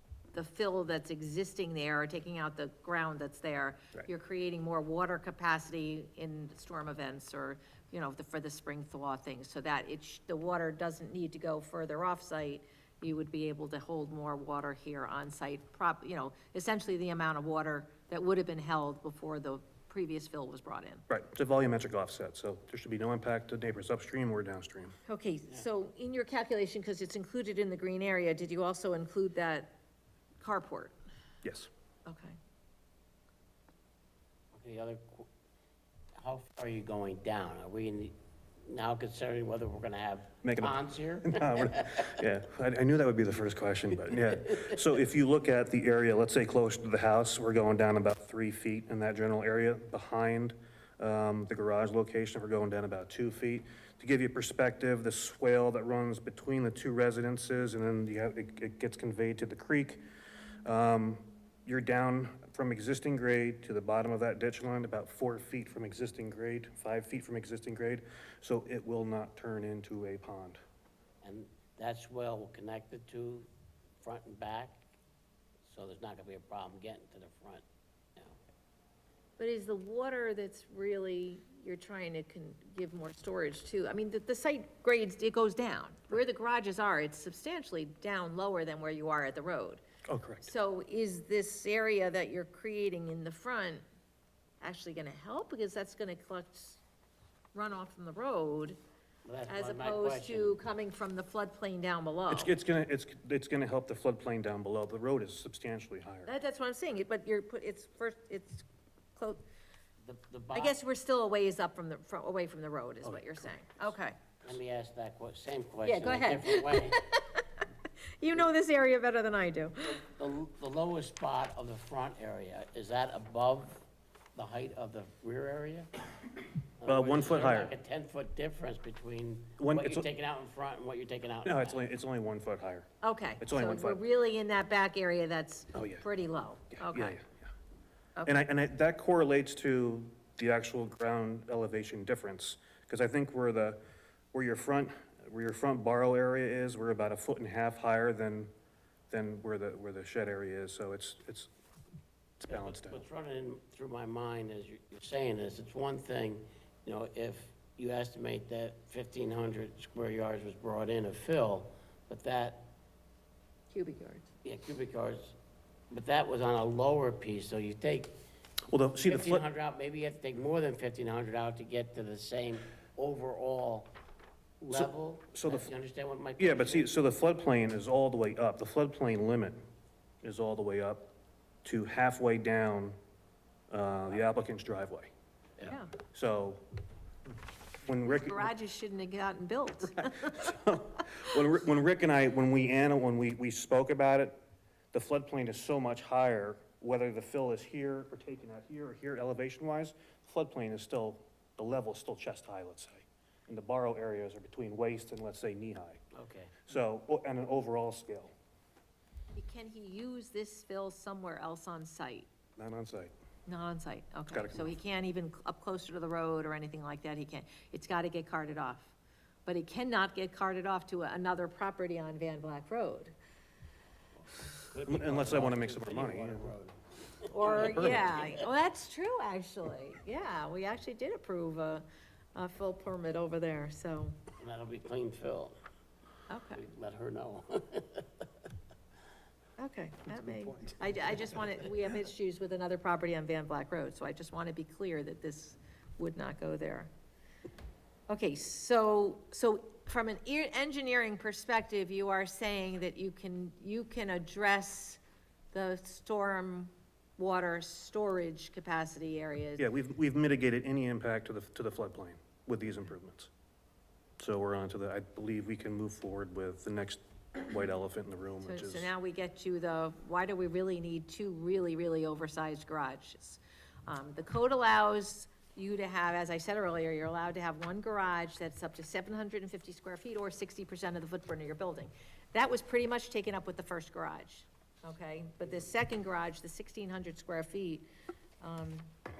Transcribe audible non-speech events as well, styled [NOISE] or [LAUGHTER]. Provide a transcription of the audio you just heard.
the fill that's existing there, or taking out the ground that's there, Right. you're creating more water capacity in storm events, or, you know, the- for the spring thaw thing, so that it, sh- the water doesn't need to go further off-site, you would be able to hold more water here on-site, prop, you know, essentially the amount of water that would have been held before the previous fill was brought in. Right, it's a volumetric offset, so there should be no impact to neighbors upstream or downstream. Okay, so in your calculation, because it's included in the green area, did you also include that carport? Yes. Okay. Okay, the other, qu- how far are you going down? Are we in the- now considering whether we're gonna have Making a- ponds here? [LAUGHS] Uh, we're- Yeah, I, I knew that would be the first question, but yeah. So if you look at the area, let's say close to the house, we're going down about three feet in that general area. Behind, um, the garage location, we're going down about two feet. To give you perspective, the swale that runs between the two residences and then you have, it, it gets conveyed to the creek. Um, you're down from existing grade to the bottom of that ditch line, about four feet from existing grade, five feet from existing grade. So it will not turn into a pond. And that's well connected to front and back, so there's not gonna be a problem getting to the front now. But is the water that's really, you're trying to con, give more storage to, I mean, the, the site grades, it goes down. Where the garages are, it's substantially down lower than where you are at the road. Oh, correct. So is this area that you're creating in the front actually gonna help? Because that's gonna collect runoff from the road, Well, that's as my- my opposed question. to coming from the floodplain down below. It's, it's gonna, it's, it's gonna help the floodplain down below. The road is substantially higher. That, that's what I'm saying, it- but you're, put- it's first, it's close, The, the I bond- guess we're still a ways up from the, from, away from the road, is what you're saying, okay. Let me ask that que, same question. go a ahead. [LAUGHS] different way. You know this area better than I do. The, l- the lowest spot of the front area, is that above the height of the rear area? In other Uh, words, one is foot there higher. Like a ten-foot difference between One- what it's you're a- taking out in front and what you're taking out in No, back? it's only, it's only one foot higher. Okay. It's only one So we're foot. really in that back area that's Oh, yeah. pretty low, Yeah, yeah, okay. yeah, yeah. And I, and I, that correlates to the actual ground elevation difference. Because I think where the, where your front, where your front borrow area is, we're about a foot and a half higher than, than where the, where the shed area is. So it's, it's, it's Yeah, balanced what's- out. What's running in- through my mind as you- you're saying this, it's one thing, you know, if you estimate that fifteen hundred square yards was brought in of fill, but that, Cubic yards. yeah, cubic yards, but that was on a lower piece, so you take Well, the, see the fifteen flood, hundred out, maybe you have to take more than fifteen hundred out to get to the same overall level? so the Uh, f- You understand what my? Yeah, but question see, is? so the floodplain is all the way up, the floodplain limit is all the way up to halfway down, uh, the applicant's driveway. Yeah. So, when Rick, Garages shouldn't have gotten [LAUGHS] built. when, Rick- when Rick and I, when we, Anna, when we, we spoke about it, the floodplain is so much higher, whether the fill is here or taken out here or here elevation-wise, floodplain is still, the level is still chest-high, let's say. And the borrow areas are between waist and, let's say, knee-high. Okay. So, o- on an overall scale, Can he use this fill somewhere else on site? not on site. Not on site, okay. gotta come So he can't even cl- up closer to the road or anything like that, he can't, it's gotta get carted off. But it cannot get carted off to a- another property on Van Black Road. Could be Unless going I wanna off make to some more Vineyard money, Water yeah. Road. Or, yeah, well, that's true, actually, yeah, we actually did approve a, a full permit over there, so, And that'll be clean fill. okay, We Let her know. okay, that may, I, I just wanted, we have issues with another property on Van Black Road, so I just want to be clear that this would not go there. Okay, so, so from an ear- engineering perspective, you are saying that you can, you can address the storm water storage capacity areas Yeah, we've, we've mitigated any impact to the, to the floodplain with these improvements. So we're on to the, I believe we can move forward with the next white elephant in the room, So, which is, so now we get to the, why do we really need two really, really oversized garages? Um, the code allows you to have, as I said earlier, you're allowed to have one garage that's up to seven hundred and fifty square feet or sixty percent of the footprint of your building. That was pretty much taken up with the first garage, okay? But the second garage, the sixteen hundred square feet, um,